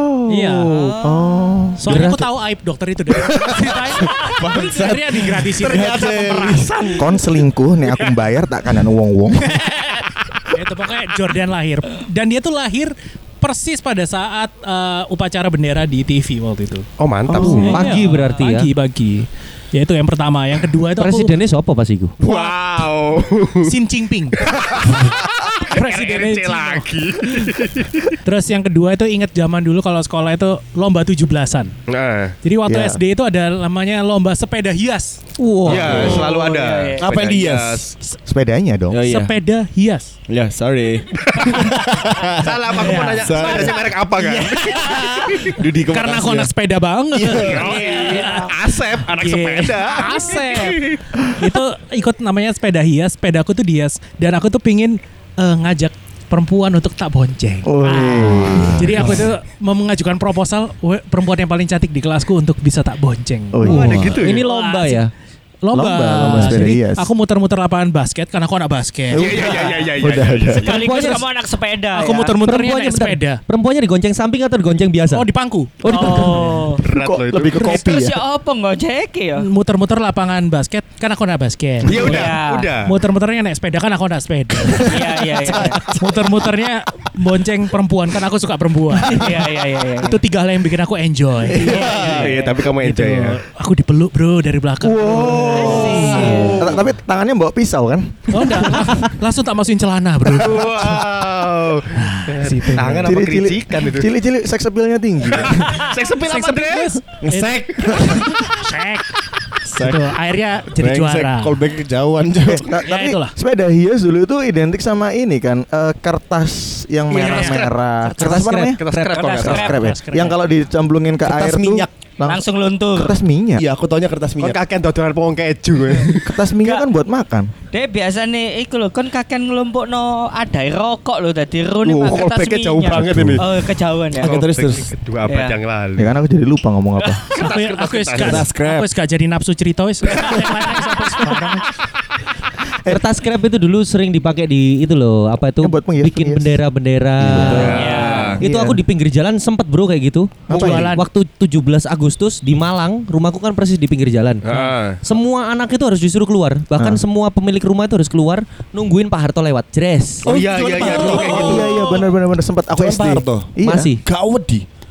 Iya. Oh. Soalnya aku tahu aib dokter itu deh. Ceritanya. Akhirnya digratisin. Ternyata pemerasan. Kon selingkuh nih aku bayar tak kanan wong-wong. Ya, itu pokoknya Jordan lahir dan dia tuh lahir persis pada saat eh, upacara bendera di TV waktu itu. Oh, mantap Oh. sih. Pagi Iya, berarti ya? Pagi pagi. Ya itu yang pertama, yang kedua itu Presidennya siapa pas itu? Wow. aku Xi Jinping. Presidennya Cina. lagi. Terus yang kedua itu inget zaman dulu kalau sekolah itu lomba 17-an. Nah, Jadi waktu Ya. SD itu ada namanya lomba sepeda hias. Wow. ya selalu ada. iya, iya. Apa yang Sepeda dihias? Sepedanya dong. Oh, iya. Sepeda hias. Ya, sorry. Salah apa aku mau nanya Sorry. sepedanya merek apa kan? Dudi kok Karena aku anak sepeda banget. Oh, iya. Asep anak Iya. sepeda. Asep. itu ikut namanya sepeda hias. Sepedaku tuh dihias dan aku tuh pingin eh, ngajak perempuan untuk tak bonceng. Oh. Jadi aku itu mau mengajukan proposal "Weh, perempuan yang paling cantik di kelasku untuk bisa tak bonceng. Oh, Oh, iya. ada gitu ya? Ini lomba ya. Lomba. Lomba, lomba sepeda Jadi hias. aku muter-muter lapangan basket karena aku anak basket. Iya iya iya iya iya. Udah, iya, udah. iya. Sekaligus Perempuannya- kamu anak sepeda Aku ya. muter-muternya Perempuannya naik sepeda. Perempuannya digonceng samping atau digonceng biasa? Oh di pangku. Oh, di pangku. Oh. Berat loh itu. lebih ke kopi Terus ya. ya apa ngojek ya? Muter-muter lapangan basket kan aku anak basket. Ya udah, Iya. udah. Muter-muternya naik sepeda kan aku anak sepeda. Iya iya iya. Muter-muternya bonceng perempuan kan aku suka perempuan. Iya iya iya. iya. Itu tiga hal yang bikin aku enjoy. Iya, tapi kamu enjoy ya. Aku dipeluk bro dari belakang. Ta- Tapi tangannya bawa pisau kan? Oh enggak, langsung tak masukin celana bro. Wow. Tangan apa Cili-cili- kericikan itu? Cili-cili seks appeal-nya tinggi. Seks appeal apa, Dres? Ngesek. Sek. Itu akhirnya jadi Brengsek, juara. Callback kejauhan Cok. Nah, Ya, tapi itulah. sepeda hias dulu itu identik sama ini kan eh, kertas yang Iya, merah-merah. Kertas Kertas apa scrap. namanya? Kertas Kertas. Kertas ya. Kertas scrap. Yang kalau dicemplungin ke Kertas air minyak. tuh lang- Langsung luntur. kertas minyak. Iya, aku taunya kertas Kon minyak. kakek dodolan pohon keju. ya. Kertas minyak kan buat makan. Dek biasa nih, iku lho, kon kakek ngelompok no ada rokok lho, tadi rune Oh, pakai tas callback-nya jauh minyak. banget ini. Oh, kejauhan ya. Oke, terus, terus. Dua abad Iya. yang lalu. Ya kan aku jadi lupa ngomong apa. Aku wis gak- Kertas aku gak jadi nafsu cerita wis. Kertas scrap itu dulu sering dipakai di itu loh, apa itu? Ya, buat bikin bendera-bendera. Iya. Itu Iya. aku di pinggir jalan sempet bro kayak gitu. Apa Jualan. Waktu 17 Agustus di Malang, rumahku kan persis di pinggir jalan. Ah. Semua anak itu harus disuruh keluar. Bahkan Ah. semua pemilik rumah itu harus keluar nungguin Pak Harto lewat. Jres. Oh iya iya iya kayak gitu. Iya iya benar benar benar sempat aku SD. Pak Harto? Iya. Masih. Gak wedi.